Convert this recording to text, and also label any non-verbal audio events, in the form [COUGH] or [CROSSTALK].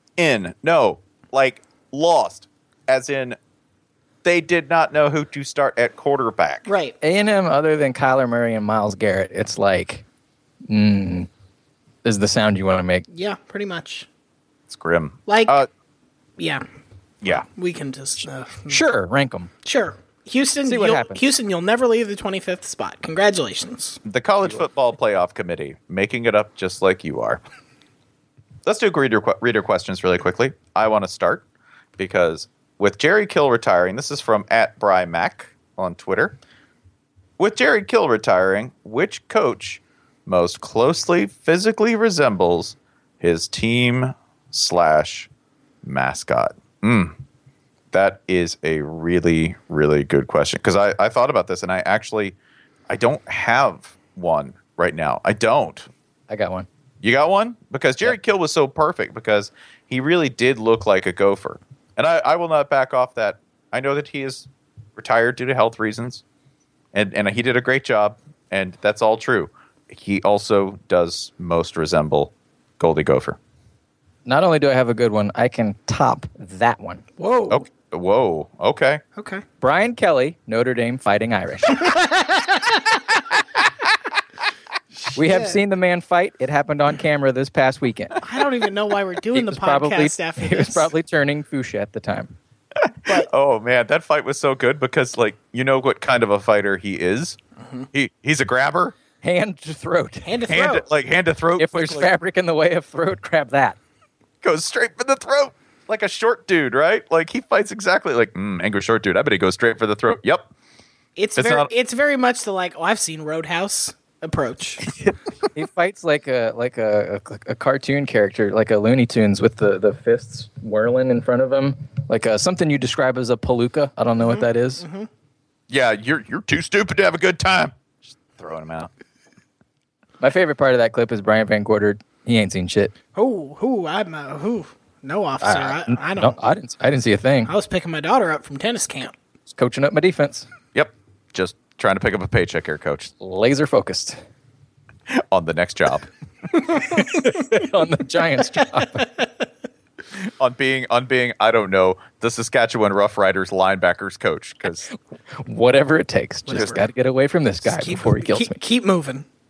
in. No, like lost, as in they did not know who to start at quarterback. Right. A&M, other than Kyler Murray and Miles Garrett, it's like, mm, is the sound you want to make. Yeah, pretty much. It's grim. Like, Uh, yeah, yeah. we can just uh, Sure, rank them. sure. Houston, See what you'll, happens. Houston, you'll never leave the 25th spot. Congratulations. The College Football Playoff Committee, making it up just like you are. Let's do reader, que- reader questions really quickly. I want to start because with Jerry Kill retiring, this is from at Bry Mac on Twitter. With Jerry Kill retiring, which coach most closely physically resembles his team slash mascot? That is a really, really good question. Because I, I thought about this and I actually I don't have one right now. I don't. I got one. You got one? Because Jerry Kill was so perfect because he really did look like a gopher. And I, I will not back off that. I know that he is retired due to health reasons and, and he did a great job, and that's all true. He also does most resemble Goldie Gopher. Not only do I have a good one, I can top that one. Whoa. Oh, whoa. Okay. Okay. Brian Kelly, Notre Dame fighting Irish. we have Shit. seen the man fight. It happened on camera this past weekend. I don't even know why [LAUGHS] we're He doing the was probably, podcast after he this. was probably turning fuchsia at the time. Oh man, that fight was so good because like you know what kind of a fighter he is. He he's a grabber, Hand to throat. hand to throat. hand like hand to throat. If there's quickly. fabric in the way of throat, grab that. goes straight for the throat, like a short dude, right? Like he fights exactly like mm, angry short dude. I bet he goes straight for the throat. Yep, it's it's very, not- it's very much the like. Oh, I've seen Roadhouse approach. He fights like a like a, a, a cartoon character, like a Looney Tunes, with the, the fists whirling in front of him, like uh something you describe as a palooka. I don't know Mm-hmm, what that is. yeah, you're you're too stupid to have a good time. Just throwing him out. My favorite part of that clip is Brian Van Gorder. He ain't seen shit. [LAUGHS] who? Who? I'm uh, who? No officer. I, I, Uh, No, don't. I didn't. I didn't see a thing. I was picking my daughter up from tennis camp. Just coaching up my defense. Yep, just trying to pick up a paycheck here, coach, Laser focused [LAUGHS] on the next job, on the [LAUGHS] Giants job. on being on being I don't know the Saskatchewan Roughriders linebackers coach [LAUGHS] because Whatever it takes. Just Whatever. got to get away from this guy Just before he kills keep, me. keep moving.